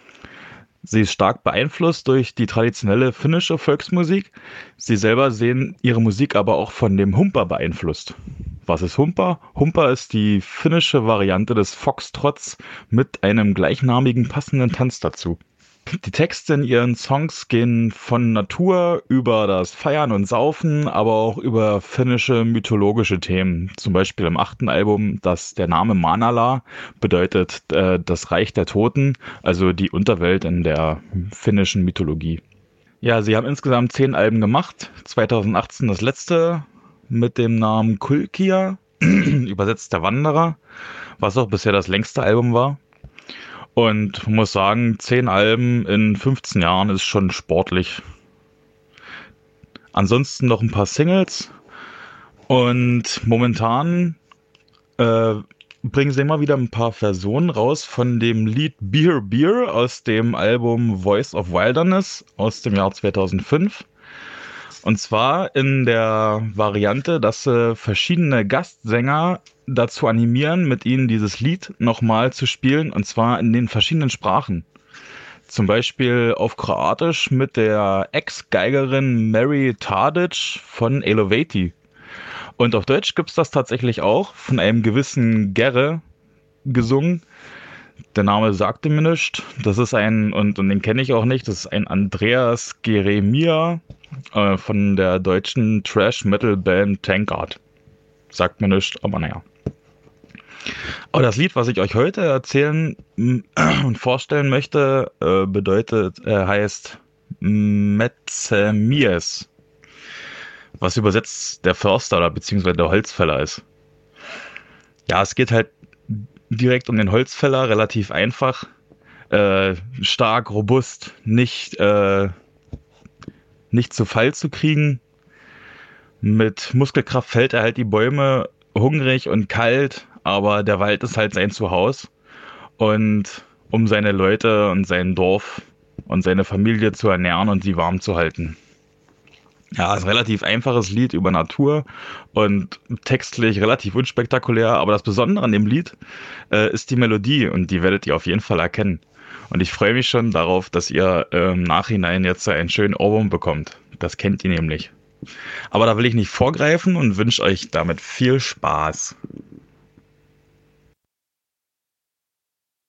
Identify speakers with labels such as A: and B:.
A: Sie ist stark beeinflusst durch die traditionelle finnische Volksmusik. Sie selber sehen ihre Musik aber auch von dem Humper beeinflusst. Was ist Humper? Humper ist die finnische Variante des Foxtrots mit einem gleichnamigen passenden Tanz dazu. Die Texte in ihren Songs gehen von Natur über das Feiern und Saufen, aber auch über finnische mythologische Themen. Zum Beispiel im achten Album, dass der Name Manala bedeutet äh, das Reich der Toten, also die Unterwelt in der finnischen Mythologie. Ja, sie haben insgesamt zehn Alben gemacht. 2018 das letzte mit dem Namen Kulkia, übersetzt der Wanderer, was auch bisher das längste Album war. Und muss sagen, 10 Alben in 15 Jahren ist schon sportlich. Ansonsten noch ein paar Singles. Und momentan äh, bringen sie immer wieder ein paar Versionen raus von dem Lied Beer Beer aus dem Album Voice of Wilderness aus dem Jahr 2005. Und zwar in der Variante, dass sie verschiedene Gastsänger dazu animieren, mit ihnen dieses Lied nochmal zu spielen, und zwar in den verschiedenen Sprachen. Zum Beispiel auf Kroatisch mit der Ex-Geigerin Mary Tadic von Eloveti. Und auf Deutsch gibt's das tatsächlich auch von einem gewissen Gerre gesungen. Der Name sagte mir nichts. Das ist ein, und, und den kenne ich auch nicht, das ist ein Andreas Geremia äh, von der deutschen Trash-Metal-Band Tankard. Sagt mir nichts, aber naja. Aber das Lied, was ich euch heute erzählen m, und vorstellen möchte, äh, bedeutet, äh, heißt Metzemies, was übersetzt der Förster oder beziehungsweise der Holzfäller ist. Ja, es geht halt direkt um den Holzfäller, relativ einfach, äh, stark, robust, nicht, äh, nicht zu Fall zu kriegen. Mit Muskelkraft fällt er halt die Bäume hungrig und kalt, aber der Wald ist halt sein Zuhause. Und um seine Leute und sein Dorf und seine Familie zu ernähren und sie warm zu halten. Ja, ist ein relativ einfaches Lied über Natur und textlich relativ unspektakulär, aber das Besondere an dem Lied äh, ist die Melodie und die werdet ihr auf jeden Fall erkennen. Und ich freue mich schon darauf, dass ihr äh, im Nachhinein jetzt äh, einen schönen Ohrwurm bekommt. Das kennt ihr nämlich. Aber da will ich nicht vorgreifen und wünsche euch damit viel Spaß.